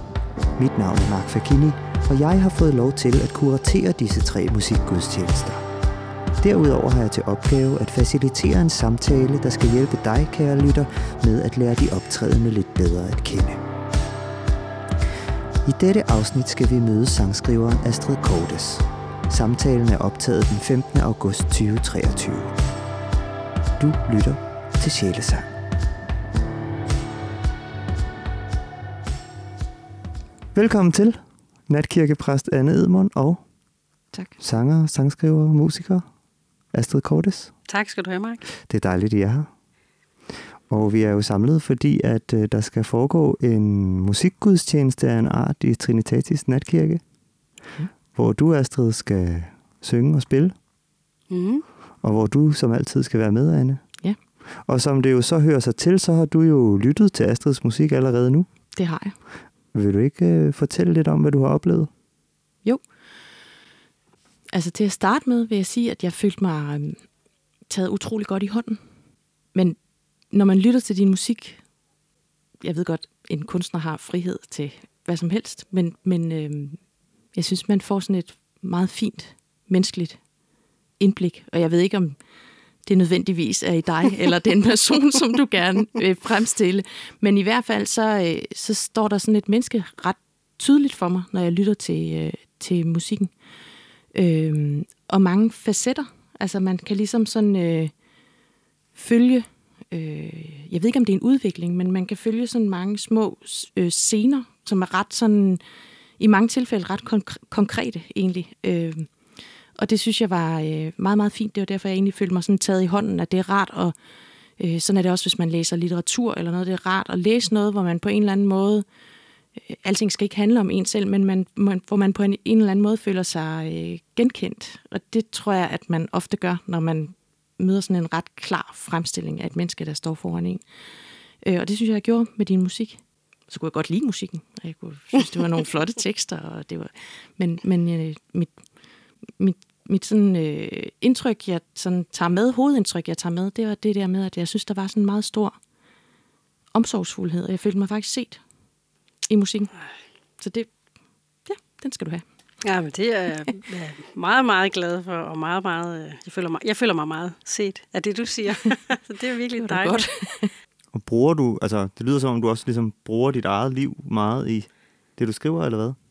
Mit navn er Mark Fakini, og jeg har fået lov til at kuratere disse tre musikgudstjenester. Derudover har jeg til opgave at facilitere en samtale, der skal hjælpe dig, kære lytter, med at lære de optrædende lidt bedre at kende. I dette afsnit skal vi møde sangskriveren Astrid Kortes. Samtalen er optaget den 15. august 2023. Du lytter til Sjælesang. Velkommen til natkirkepræst Anne Edmund og Tak. sanger, sangskriver, musiker Astrid Kortes. Tak skal du have, Mark. Det er dejligt, at I er her. Og vi er jo samlet, fordi at øh, der skal foregå en musikgudstjeneste af en art i Trinitatis Natkirke. Hvor du, Astrid, skal synge og spille, Mm. og hvor du som altid skal være med, Anne. Ja. Og som det jo så hører sig til, så har du jo lyttet til Astrids musik allerede nu. Det har jeg. Vil du ikke øh, fortælle lidt om, hvad du har oplevet? Altså til at starte med vil jeg sige, at jeg følte mig øhm, taget utrolig godt i hånden. Men når man lytter til din musik, jeg ved godt, en kunstner har frihed til hvad som helst, men, men øhm, jeg synes, man får sådan et meget fint, menneskeligt indblik. Og jeg ved ikke, om det nødvendigvis er i dig, eller den person, som du gerne vil fremstille. Men i hvert fald, så, øh, så står der sådan et menneske ret tydeligt for mig, når jeg lytter til, øh, til musikken. Øhm, og mange facetter. Altså man kan ligesom sådan øh, følge, øh, jeg ved ikke om det er en udvikling, men man kan følge sådan mange små øh, scener, som er ret sådan, i mange tilfælde ret konk- konkrete egentlig. Øh, og det synes jeg var øh, meget, meget fint. Det var derfor, jeg egentlig følte mig sådan taget i hånden, at det er rart at, øh, sådan er det også, hvis man læser litteratur eller noget, det er rart at læse noget, hvor man på en eller anden måde, øh, alting skal ikke handle om en selv, men man, man, hvor man på en, en eller anden måde føler sig øh, genkendt. Og det tror jeg, at man ofte gør, når man møder sådan en ret klar fremstilling af et menneske, der står foran en. Øh, og det synes jeg, jeg gjorde med din musik. Så kunne jeg godt lide musikken. og Jeg kunne synes, det var nogle flotte tekster. Og det var, men men øh, mit, mit, mit sådan, øh, indtryk, jeg sådan tager med, hovedindtryk, jeg tager med, det var det der med, at jeg synes, der var sådan en meget stor omsorgsfuldhed, og jeg følte mig faktisk set i musikken. Så det, ja, den skal du have. Ja, men det er jeg meget, meget glad for, og meget, meget, øh, jeg føler mig, jeg føler mig meget set af det, du siger. så det er virkelig Det dejligt. godt. Og bruger du, altså det lyder som om, du også ligesom bruger dit eget liv meget i det, du skriver, eller hvad?